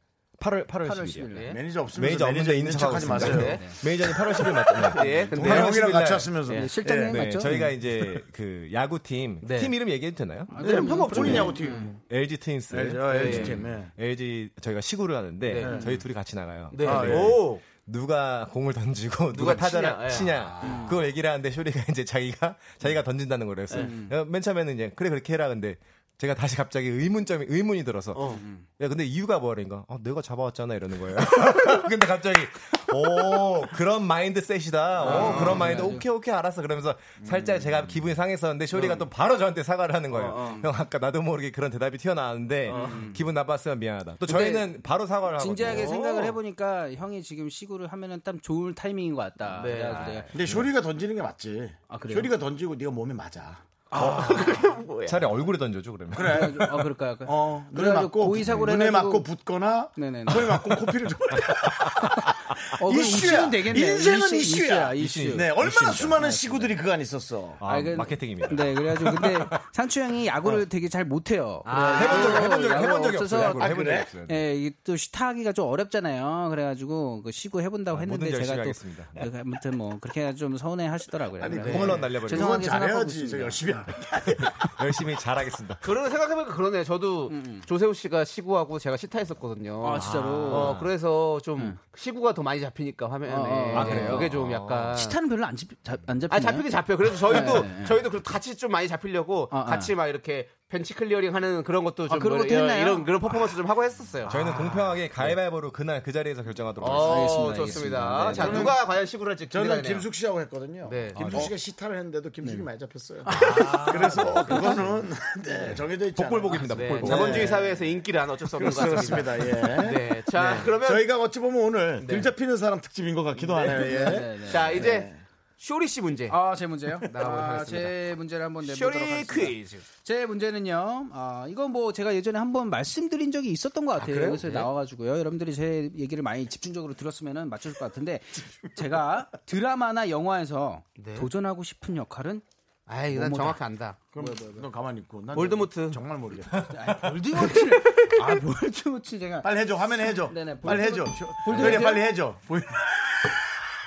8월 8월, 8월 10일 이요. 10일. 에 매니저 없으면서 매니저 없는데 매니저 있는 인척하고 척하지 있습니다. 마세요. 네. 매니저님 8월 10일 맞죠? 네. 예. 근데 네. 동네 형이랑 8월 같이 10일 왔으면서 네, 예. 실장님 네, 맞죠? 저희가 이제 그 야구팀 네. 팀 이름 얘기해도 되나요? 네, 상관없죠. 네. 야구 팀. LG 트윈스. 네, 저 LG 팀. 예. LG 저희가 시구를 하는데 네. 저희 둘이 같이 나가요. 네. 아, 예. 오. 누가 공을 던지고 누가, 누가 치냐, 타자를 예. 치냐 그걸 얘기를 하는데 쇼리가 이제 자기가 자기가 던진다는 거를 했어요. 맨 처음에는 이제 그래 그렇게 해라 근데 제가 다시 갑자기 의문점이 의문이 들어서 야 근데 이유가 뭐라니까 아, 내가 잡아왔잖아 이러는 거예요. 근데 갑자기 오 그런 마인드셋이다. 오 그런 마인드 오케이 오케이 알았어 그러면서 살짝 제가 기분이 상했었는데 쇼리가 또 바로 저한테 사과를 하는 거예요. 형 아까 나도 모르게 그런 대답이 튀어나왔는데 기분 나빴으면 미안하다. 또 저희는 바로 사과를 하고 진지하게 생각을 해보니까 형이 지금 시구를 하면은 딱 좋은 타이밍인 것 같다. 네. 그래가지고 내가 근데 쇼리가 던지는 게 맞지. 아, 그래요? 쇼리가 던지고 네가 몸에 맞아. 차라리 얼굴에 던져줘 그러면. 그래가지고, 어 그럴까요? 어, 눈에 그래가지고 맞고 고의사고를 눈에 해가지고- 맞고 붙거나 네네네. 코에 맞고 코피를 좀 어, 그럼 이슈야. 이슈는 되겠네요. 인생은 이슈, 이슈야. 이슈. 네, 얼마나 수많은 시구들이 그간 있었어. 아, 아, 그- 마케팅입니다. 네, 그래가지고 근데 상추 형이 야구를 되게 잘 못해요. 아, 해본 적이 해본 적이 야구가 해본 적이 없어서 없어요. 야구를 아, 해본 그래? 적이 없어요. 예, 이게 또 시타하기가 좀 어렵잖아요. 그래가지고 그 시구 해본다고 아, 했는데 뭐든지 제가 또 열심히 하겠습니다. 네. 그, 아무튼 뭐 그렇게 좀 서운해 하시더라고요. 아니, 그래서 홈런 날려버리고 그건 죄송하게 생각하고 잘해야지. 저 있습니다. 열심히 하는 게 열심히 잘하겠습니다. 그런 생각해보니까 그러네. 저도 조세호 씨가 시구하고 제가 시타했었거든요. 아 진짜로. 어, 음. 그래서 좀 시구가 더 많이 잡히니까 화면에. 아, 그래요? 아, 게좀 아. 약간. 시타는 별로 안 잡, 잡, 안 잡히나요? 아 잡히긴 잡혀. 그래서 저희도 네, 네, 네. 저희도 그 같이 좀 많이 잡히려고 아, 같이 막 이렇게 벤치 클리어링 하는 그런 것도 좀 그런 뭐 것도 이런- 했나요? 이런 그런 퍼포먼스 좀 하고 했었어요. 저희는 아, 공평하게 네. 가위바위보로 그날 그 자리에서 결정하도록 어, 하겠습니다. 알겠습니다, 좋습니다. 알겠습니다. 자 네, 네. 누가 과연 시구를 할지 저는 기대가 되네요. 김숙 씨하고 했거든요. 네. 김숙 씨가 시타를 했는데도 김숙이 많이 잡혔어요. 그래서 그거는 네, 정해져 있지 복불복입니다. 네, 복불복. 자본주의 사회에서 인기란 어쩔 수 없는 것 같습니다. 그렇습니다. 예. 네, 자 그러면 저희가 어찌 보면 오늘 들 잡히는 사람 특집인 것 같기도 하네요. 예. 자 이제 쇼리 씨 문제. 아, 제 문제요? 나가보도록 아, 하겠습니다. 제 문제를 한번 내보도록 쇼리 하겠습니다. 퀴즈. 제 문제는요. 아, 이건 뭐 제가 예전에 한번 말씀드린 적이 있었던 것 같아요. 여기서 나와가지고요. 여러분들이 제 얘기를 많이 집중적으로 들었으면 맞춰줄 것 같은데 제가 드라마나 영화에서 도전하고 싶은 역할은 아이 난 정확히 안다. 그럼 너 가만히 있고. 난 볼드모트. 정말 모르겠어. 볼드모트. 아, 볼드모트 제가 빨리 해줘. 화면에 해줘. 네네, 빨리 해줘. 볼드모트. 그래, 빨리 해줘. 보이-